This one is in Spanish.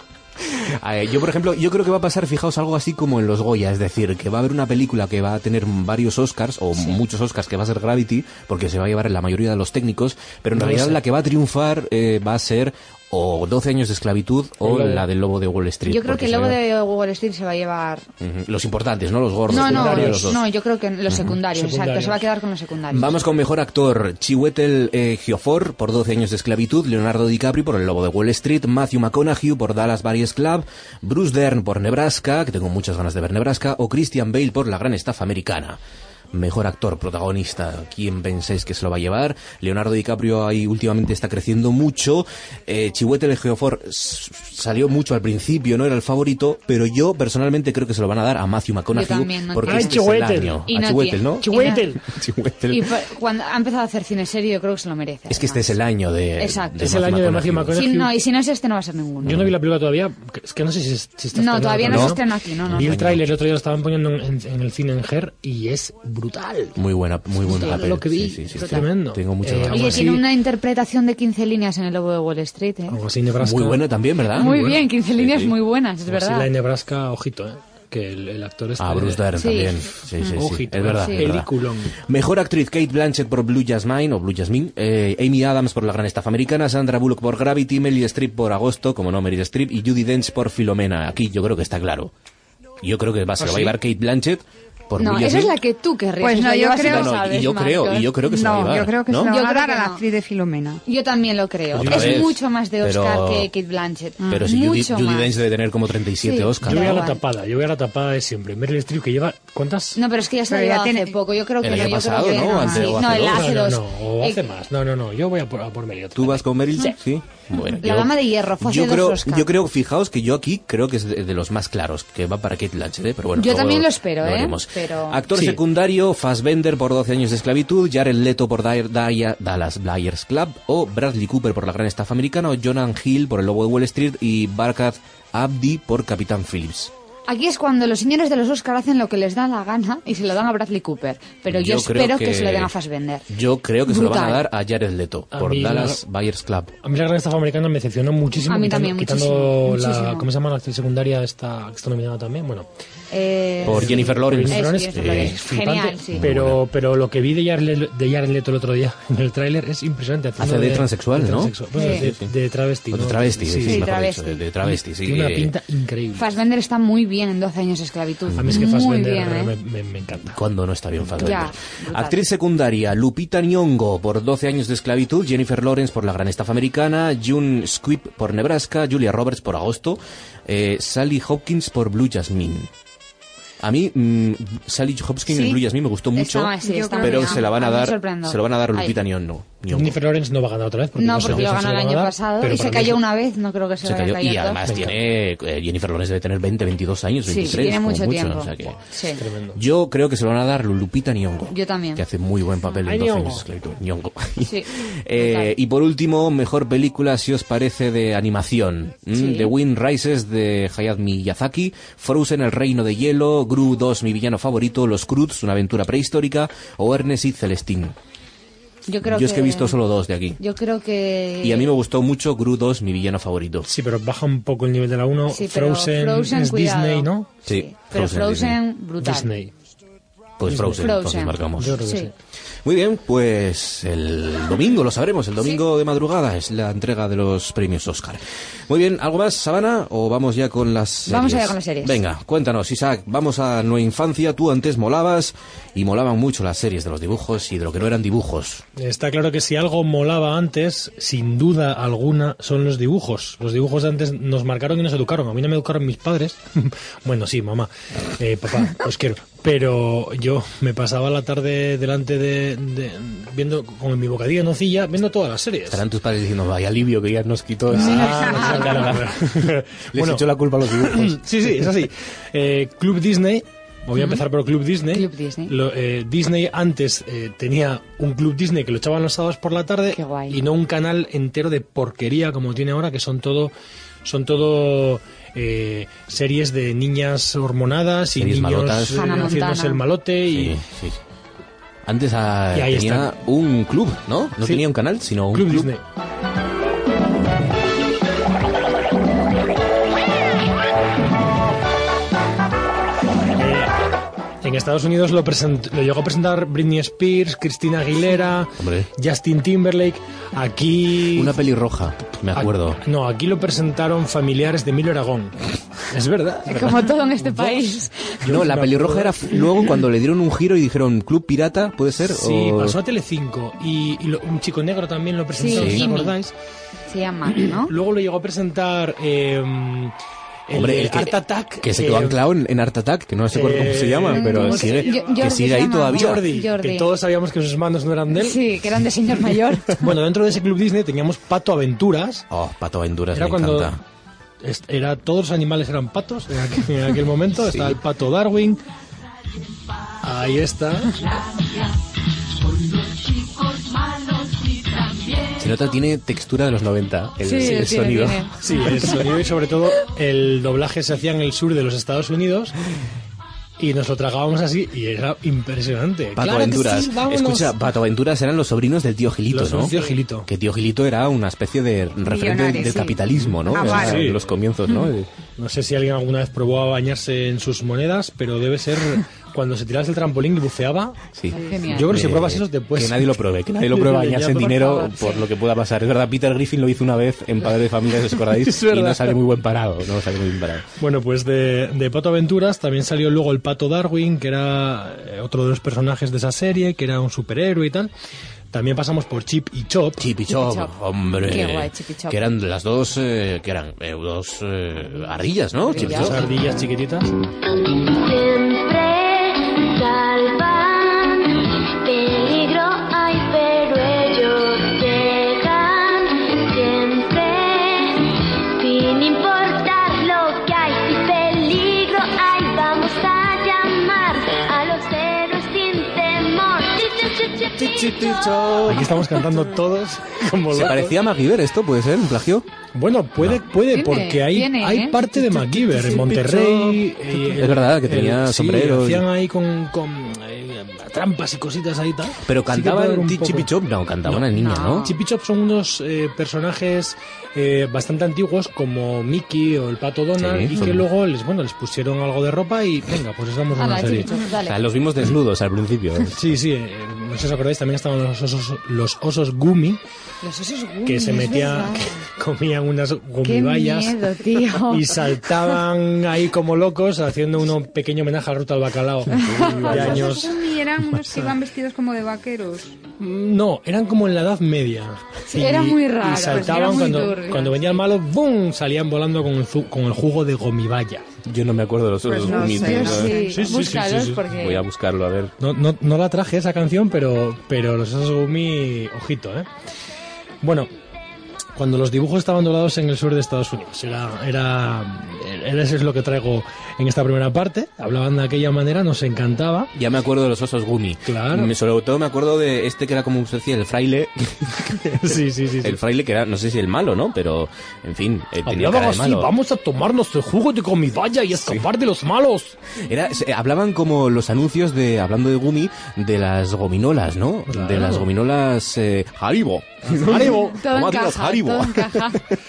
A ver, Yo, por ejemplo, yo creo que va a pasar, fijaos, algo así como en los Goya, es decir, que va a haber una película que va a tener varios Oscars, o muchos Oscars, que va a ser Gravity, porque se va a llevar la mayoría de los técnicos, pero en No lo realidad sé. la que va a triunfar eh, va a ser o 12 años de esclavitud o El Lobo. la del Lobo de Wall Street. Yo creo porque que el se lobo va- de Wall Street se va a llevar. Ujú, Los importantes, ¿no? Los gordos. No, no, secundarios, los dos. no, yo creo que los secundarios, exacto. Secundarios. Se va a quedar con los secundarios. Vamos con mejor actor. Chiwetel eh, Ejiofor, por 12 años de esclavitud, Leonardo DiCaprio por El Lobo de Wall Street, Matthew McConaughey por Dallas Buyers Club, Bruce Dern por Nebraska, que tengo muchas ganas de ver Nebraska, o Christian Bale por La Gran Estafa Americana. Mejor actor protagonista, ¿quién pensáis que se lo va a llevar? Leonardo DiCaprio ahí últimamente está creciendo mucho. Eh, Chiwetel Ejiofor s- salió mucho al principio, no era el favorito, pero yo personalmente creo que se lo van a dar a Matthew McConaughey también, no porque tiene- este es el Ay, Chiwetel. año. Y A no Chiwetel, tiene- ¿no? Chiwetel. Chiwetel. Y fue- cuando ha empezado a hacer cine serio, yo creo que se lo merece. Es que este además. es el año de. Exacto. de Es el año de Matthew Si McConaughey. no, y si no es este, no va a ser ninguno. Yo no vi la película todavía, que- es que no sé si, es- si está No, estrenada todavía no ¿no? se estrena aquí, no, no. Vi no. el tráiler, el otro día lo estaban poniendo en, en- en el cine en GER y es brutal. Muy buena, muy buen Todo papel. lo que vi Sí, sí, sí, fue sí. tremendo. Tengo muchas Eh, ganas. Oye, Aún así- tiene una interpretación de 15 líneas en el lobo de Wall Street, ¿eh? Como así Nebraska. Muy buena también, ¿verdad? Muy bien, 15 líneas sí. muy buenas, es Como así la verdad. de Nebraska, ojito, ¿eh? Que el, el actor este es. Ah, Bruce Dern Sí. también. Sí, sí, sí. Ojito, Es verdad. sí. es verdad. Peliculón. Mejor actriz Kate Blanchett por Blue Jasmine o Blue Jasmine, eh, Amy Adams por La Gran Estafa Americana, Sandra Bullock por Gravity, Meryl Streep por Agosto, como no Meryl Streep, y Judy Dench por Filomena. Aquí yo creo que está claro. Yo creo que va, se lo va a llevar Kate Blanchett por ¿Ah, No, Blue esa es Jasmine. la que tú querrías. Pues que no, se yo llevase, creo- lo No, no, y sabes, yo creo, Marcos. y yo creo que se lo va a No, llevar. yo creo que ¿no? se lo Yo van a creo dar a que la no. actriz de Filomena. Yo también lo creo. Otra es vez. mucho más de Oscar Pero- que Kate Blanchett. Pero si Judy, mucho Judy más. Dench debe tener como 37 Sí. Oscars. Yo voy a la Igual. tapada, yo voy a la tapada de siempre. Meryl Streep que lleva. ¿Cuántas? No, pero es que ya se lo Pero ya llevado tiene- hace poco. Yo creo que El no, año yo pasado, creo que ¿no? no. Antes Sí, o no, hace el dos. hace no, dos. no, o hace Eh, más. No, no, no. Yo voy a por, a por Meryl. ¿Tú vas con Meryl? Sí. Bueno, La dama de hierro, fue hace yo dos creo, Oscar. yo creo, fijaos que yo aquí creo que es de, de los más claros, que va para Kate Blanchett, ¿eh? pero bueno. Yo luego también lo espero, ¿eh? veremos. Pero- Actor Sí. secundario, Fassbender por 12 años de esclavitud, Jared Leto por Dyer- Dyer- Dallas Buyers Club, o Bradley Cooper por La Gran Estafa Americana, o Jonah Hill por El Lobo de Wall Street, y Barkat Abdi por Capitán Phillips. Aquí es cuando los señores de los Oscar hacen lo que les da la gana y se lo dan a Bradley Cooper. Pero yo, creo espero que... se lo den a Fassbender. Yo creo que se lo van a Brutal. dar a Jared Leto A por mí Dallas Buyers Club. A mí la gran estafa americana me decepcionó muchísimo. A mí quitando- también, quitando muchísimo, la, muchísimo. ¿Cómo se llama la actriz secundaria esta, que está nominada también? Bueno, Eh, Por Jennifer Lawrence. Eso, Jennifer Lawrence, Jennifer eh, Lawrence. es flipante, Genial, sí. Pero, pero lo que vi de Jared, Le- de Jared Leto el otro día en el tráiler es impresionante. haciendo Hace de transexual, ¿no? bueno, Sí. de, de O travesti. Pues de ¿no? travesti, sí, Sí, mejor travesti. dicho, de, de travesti, sí. Tiene una eh, pinta increíble. Fassbender está muy bien en 12 años de esclavitud. A mí es que muy Fassbender bien, ¿eh? me, me- me encanta. Cuando no está bien Fassbender. Ya, brutal. Actriz secundaria, Lupita Nyong'o por 12 años de esclavitud, Jennifer Lawrence por La Gran Estafa Americana, June Squibb por Nebraska, Julia Roberts por Agosto, eh, Sally Hopkins por Blue Jasmine. A mí, mm, Sally Hopkins Sí. y Blue Jasmine me gustó mucho, Está- sí, Yo está creo pero que bien. se la van a mí me dar, sorprendo. se lo van a dar a Ay, Lupita Nyong'o. Nyong'o. Jennifer Lawrence no va a ganar otra vez. Porque No, sé porque si lo se ganó el va a año ganar, pasado pero y se para mí cayó es- una vez, no creo que se, Se vaya a cayó. caer Y otra. además tiene, eh, Jennifer Lawrence debe tener 20, 22 años, Sí, 23, sí, tiene como mucho mucho, tiempo. o sea que- Sí. Tremendo. Yo creo que se lo van a dar Lupita Nyong'o. Yo también. Que hace muy buen papel Ay, en 12 Nyong'o. años de esclavitud. Nyong'o. Sí, Eh, total. y por último, mejor película, si os parece, de animación. ¿Mm? Sí. The Wind Rises de Hayao Miyazaki, Frozen, El Reino de Hielo, Gru 2, mi villano favorito, Los Cruz, una aventura prehistórica, o Ernest y Celestine. Yo creo Yo es que he visto solo dos de aquí. Yo creo que... Y a mí me gustó mucho Gru 2, mi villano favorito. Sí, pero baja un poco el nivel de la 1. Sí, pero Frozen, es cuidado. Disney, ¿no? Sí, pero Frozen, Frozen, brutal. Disney. Pues Frozen, entonces Frozen. marcamos. Yo creo que Sí. sí. Muy bien, pues el domingo lo sabremos, el domingo de madrugada es la entrega de los premios Oscar. Muy bien, ¿algo más, Sabana? ¿O vamos ya con las series? Vamos allá con las series. Venga, cuéntanos, Isaac, vamos a nuestra infancia, tú antes molabas y molaban mucho las series de los dibujos y de lo que no eran dibujos. Está claro que si algo molaba antes, sin duda alguna, son los dibujos. Los dibujos de antes nos marcaron y nos educaron. A mí no me educaron mis padres. bueno, sí, mamá, eh, papá, os quiero. Pero yo me pasaba la tarde delante de, de- viendo con mi bocadilla en hocilla, viendo todas las series. Estarán tus padres diciendo, vaya alivio que ya nos quitó. esa- Ah, no, claro, claro. Les Bueno, echó la culpa a los dibujos. Sí, sí, es así. Eh, Club Disney. Voy a empezar por Club Disney. Club Disney. Lo, eh, Disney antes eh, tenía un Club Disney que lo echaban los sábados por la tarde Qué guay. y no un canal entero de porquería como tiene ahora, que son todo son todo eh, series de niñas hormonadas y Series niños malotas. eh, Hannah Montana. haciéndose el malote y Sí, sí. Antes ah, Y ahí tenía están. un club, ¿no? No Sí. tenía un canal, sino un Club club. Disney. Eh, En Estados Unidos lo, present- lo llegó a presentar Britney Spears, Cristina Aguilera, Hombre. Justin Timberlake. Aquí. Una peli roja, me acuerdo. a- no, aquí lo presentaron familiares de Emilio Aragón. Es verdad. Como todo en este país. No, la me pelirroja era acuerdo. f- luego cuando le dieron un giro y dijeron Club Pirata, ¿puede ser? Sí, O- pasó a Telecinco y, y lo- un chico negro también lo presentó, Sí. ¿os Jimmy. acordáis? Se llama, ¿no? Luego lo llegó a presentar eh, el, Hombre, de el que, Art Attack. que se eh, quedó anclado en, en Art Attack, que no sé acuerdo cómo se llama, eh, pero ¿cómo sigue, se- Yo- Jordi que se sigue ahí llama, todavía. Jordi, Jordi. que todos sabíamos que sus manos no eran de él. Sí, que eran de señor mayor. Bueno, dentro de ese club Disney teníamos Pato Aventuras. Oh, Pato Aventuras, Era me cuando encanta. est- era, todos los animales eran patos en aquel, en aquel momento. Estaba el pato Darwin. Ahí está. Se nota, tiene textura de los 90, el, Sí, el tiene, sonido. tiene. Sí, el sonido y sobre todo el doblaje se hacía en el sur de los Estados Unidos. Y nos lo tragábamos así y era impresionante. Pato Claro que Aventuras. sí, vámonos. Escucha, Pato Aventuras eran los sobrinos del tío Gilito, Los ¿no? tío Gilito. Que tío Gilito era una especie de referente del, Millonario, del sí. capitalismo, ¿no? Ah, Era vale. de los comienzos, ¿no? No sé si alguien alguna vez probó a bañarse en sus monedas, pero debe ser cuando se tiras del trampolín y buceaba. Sí. Genial. Yo creo que si Eh, pruebas eso te puedes... Que nadie lo pruebe, que nadie lo pruebe Ya, bañarse en por dinero favor, por lo que pueda pasar. Es verdad, Peter Griffin lo hizo una vez en Padre de Familia, si os acordáis, Es y verdad. no sale muy buen parado, no sale muy bien parado. Bueno, pues de, de Pato Aventuras también salió luego el Pato Darwin, que era eh, otro de los personajes de esa serie, que era un superhéroe y tal. También pasamos por Chip y Chop. Chip y Chop, Chop, hombre. Qué guay, Chip y Chop. Que eran las dos, eh, que eran eh, dos eh, ardillas, ¿no? Chip y Esas Chop. ardillas chiquititas. Siempre salvan, peligro hay, pero ellos llegan siempre, sin importar lo que hay, si peligro hay, vamos a llamar a los héroes sin temor. Chip, chip, chip, chip, Aquí estamos cantando todos como ¿Se locos. parecía a MacGyver esto? ¿Puede ser? ¿Un plagio? Bueno, puede, puede, Tiene, porque hay, tiene, hay ¿eh? parte de MacGyver en Monterrey. eh, Es verdad, que el- tenía sí, sombrero y- hacían ahí con, con, eh, trampas y cositas ahí y tal. Pero Sí que puede haber cantaban un Ti- Chip y poco. Chop, no, cantaba No. una niña, ¿no? No. Chip y Chop son unos eh, personajes eh, bastante antiguos como Mickey o el Pato Donald Sí, y son- que luego les bueno les pusieron algo de ropa y venga pues estamos en Ala, una serie. chiquitos, O sea, dale. los vimos desnudos al principio. Sí, sí, eh, no sé si os acordáis, también estaban los osos, los osos Gumi, Los osos que Gummy, se es metían, verdad. que comían unas Qué gumibayas miedo, tío. y saltaban ahí como locos haciendo un pequeño homenaje a Ruta al Bacalao de años. Y eran unos que iban vestidos como de vaqueros. Pues No, eran como en la Edad Media. Sí, era muy raro, Y saltaban era muy cuando, turbio, cuando venía el malo, ¡bum! Salían volando con el, zu- con el jugo de gomibaya. Yo no me acuerdo de los Pues no Goonies, sé, tío. Pero no sé. sí, Sí, sí, sí, búscalos sí, sí. porque... Voy a buscarlo, a ver. No, no, no la traje esa canción, pero, pero los Osos Gumi, ojito, ¿eh? Bueno, cuando los dibujos estaban doblados en el sur de Estados Unidos, era, era, era- eso es lo que traigo en esta primera parte. Hablaban de aquella manera, nos encantaba. Ya me acuerdo de los osos Gumi. Claro. Me, sobre todo me acuerdo de este que era como un decía, el fraile. sí, sí, sí. sí. El fraile que era, no sé si el malo, ¿no? Pero, en fin, eh, tenía Hablaban cara de así, malo. vamos a tomarnos el jugo de comidalla y escapar de los malos. Era, se- hablaban como los anuncios de, hablando de Gumi, de las gominolas, ¿no? Claro. De las gominolas eh, Haribo. Haribo. Todo Tomate los encaja, Haribo. todo encaja.